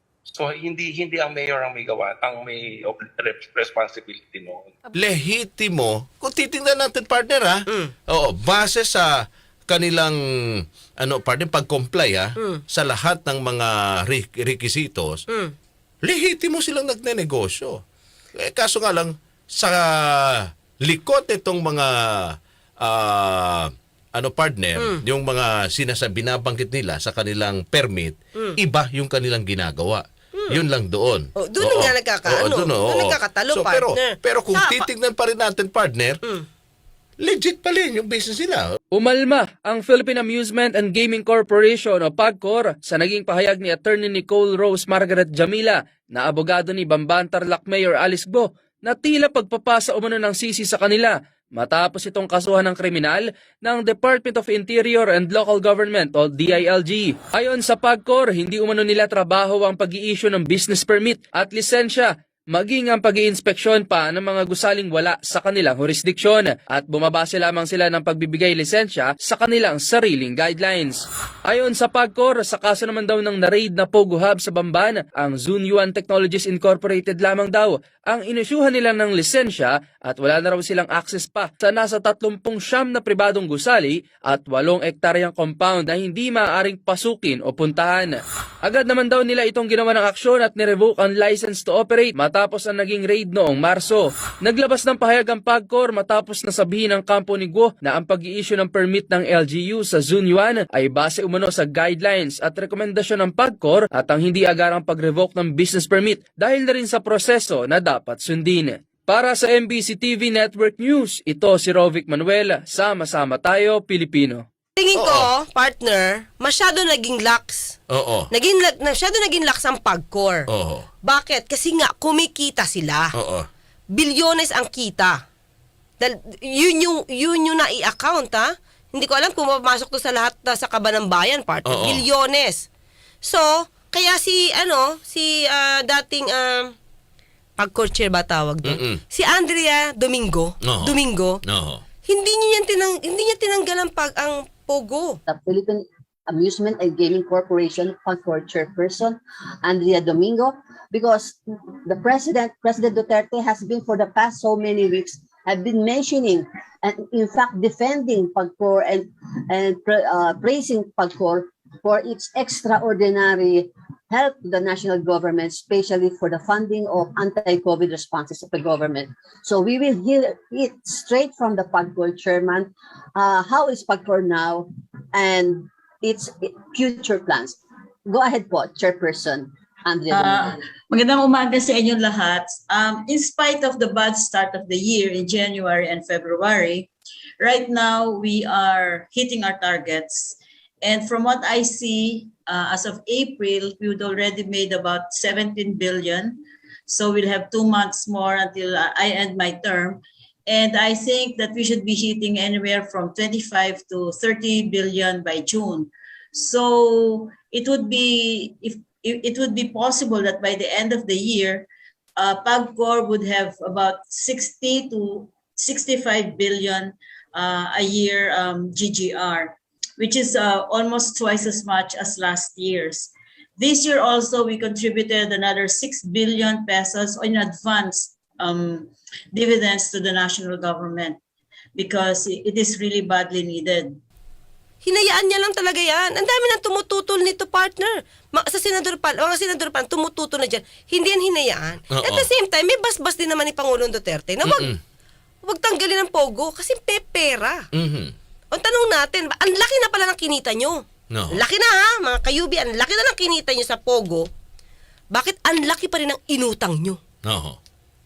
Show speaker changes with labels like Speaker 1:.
Speaker 1: So, hindi hindi ang mayor ang may gawa, ang may responsibility noon.
Speaker 2: Lehitimo, kung titingnan natin partner ha, oo, base sa kanilang ano partner pag-comply ha, sa lahat ng mga re- requisitos, lehitimo silang nagnenegosyo. Eh, kaso nga lang, sa likod itong mga ah, ano partner, yung mga sinasabi binabangkit nila sa kanilang permit, iba yung kanilang ginagawa. Yun lang doon.
Speaker 3: Oh, doon nga nagkakaano.
Speaker 2: doon,
Speaker 3: Doon
Speaker 2: oo.
Speaker 3: nagkakatalo,
Speaker 2: so, pero,
Speaker 3: partner.
Speaker 2: pero kung
Speaker 3: Sa-
Speaker 2: titignan pa rin natin, partner, legit pa rin yung business nila.
Speaker 4: Umalma ang Philippine Amusement and Gaming Corporation o PAGCOR sa naging pahayag ni Attorney Nicole Rose Margaret Jamila na abogado ni Bambantar Tarlac Mayor Alice Go na tila pagpapasa umano ng sisi sa kanila matapos itong kasuhan ng kriminal ng Department of Interior and Local Government o DILG. Ayon sa PAGCOR, hindi umano nila trabaho ang pag issue ng business permit at lisensya maging ang pag inspeksyon pa ng mga gusaling wala sa kanilang jurisdiksyon at bumabase lamang sila ng pagbibigay lisensya sa kanilang sariling guidelines. Ayon sa PAGCOR, sa kaso naman daw ng na-raid na Pogo Hub sa Bamban, ang Zunyuan Technologies Incorporated lamang daw ang inisyuhan nila ng lisensya at wala na raw silang access pa sa nasa 30 siyam na pribadong gusali at 8 ektaryang compound na hindi maaaring pasukin o puntahan. Agad naman daw nila itong ginawa ng aksyon at nirevoke ang license to operate matapos ang naging raid noong Marso. Naglabas ng pahayag ang PAGCOR matapos na sabihin ng kampo ni Guo na ang pag-i-issue ng permit ng LGU sa Zunyuan ay base umano sa guidelines at rekomendasyon ng PAGCOR at ang hindi agarang pag-revoke ng business permit dahil na rin sa proseso na dapat sundin. Para sa MBC TV Network News, ito si Rovic Manuel. Sama-sama tayo, Pilipino.
Speaker 3: Tingin ko, partner, masyado naging lax.
Speaker 2: Oo.
Speaker 3: Naging, masyado naging lax ang pagcore.
Speaker 2: Oo.
Speaker 3: Bakit? Kasi nga, kumikita sila.
Speaker 2: Oo.
Speaker 3: Bilyones ang kita. Dahil yun yung, yun yung nai-account, ha? Hindi ko alam kung mapasok to sa lahat na sa kaba ng bayan, partner.
Speaker 2: Oo.
Speaker 3: Bilyones. So, kaya si, ano, si ah, dating, um, pag-coacher ba tawag doon?
Speaker 2: Mm-mm.
Speaker 3: Si Andrea Domingo.
Speaker 2: Oo.
Speaker 3: Domingo.
Speaker 2: Oo.
Speaker 3: Hindi niya yan tinang, hindi niya tinanggal ang pag ang pogo.
Speaker 5: the Philippine Amusement and Gaming Corporation PAGCOR chairperson, Andrea Domingo, because the president, President Duterte, has been for the past so many weeks have been mentioning and in fact defending PAGCOR and and uh, praising PAGCOR for its extraordinary help to the national government, especially for the funding of anti-COVID responses of the government. So we will hear it straight from the PAGCOR chairman. Uh, how is PAGCOR now and its future plans? Go ahead po, Chairperson Andrea. Domingo.
Speaker 6: magandang umaga sa inyong lahat. Um, in spite of the bad start of the year in January and February, right now we are hitting our targets. And from what I see, uh, as of April, we would already made about 17 billion. So we'll have two months more until uh, I end my term. And I think that we should be hitting anywhere from 25 to 30 billion by June. So it would be if it, would be possible that by the end of the year, uh, PAGCOR would have about 60 to 65 billion uh, a year um, GGR, which is uh, almost twice as much as last year's. This year also, we contributed another 6 billion pesos in advance um, dividends to the national government because it is really badly needed.
Speaker 3: Hinayaan niya lang talaga yan. Ang dami nang tumututol nito, partner. Ma- sa senador pa, mga senador pa, tumututol na dyan. Hindi yan hinayaan.
Speaker 2: Oo.
Speaker 3: At the same time, may basbas din naman ni Pangulong Duterte na wag,
Speaker 2: Mm-mm.
Speaker 3: wag tanggalin ng pogo kasi pepera.
Speaker 2: Mhm.
Speaker 3: O tanong natin, ba- ang laki na pala ng kinita nyo.
Speaker 2: No.
Speaker 3: Ang Laki na ha, mga kayubi, ang laki na ng kinita nyo sa pogo. Bakit ang laki pa rin ng inutang nyo?
Speaker 2: Oo.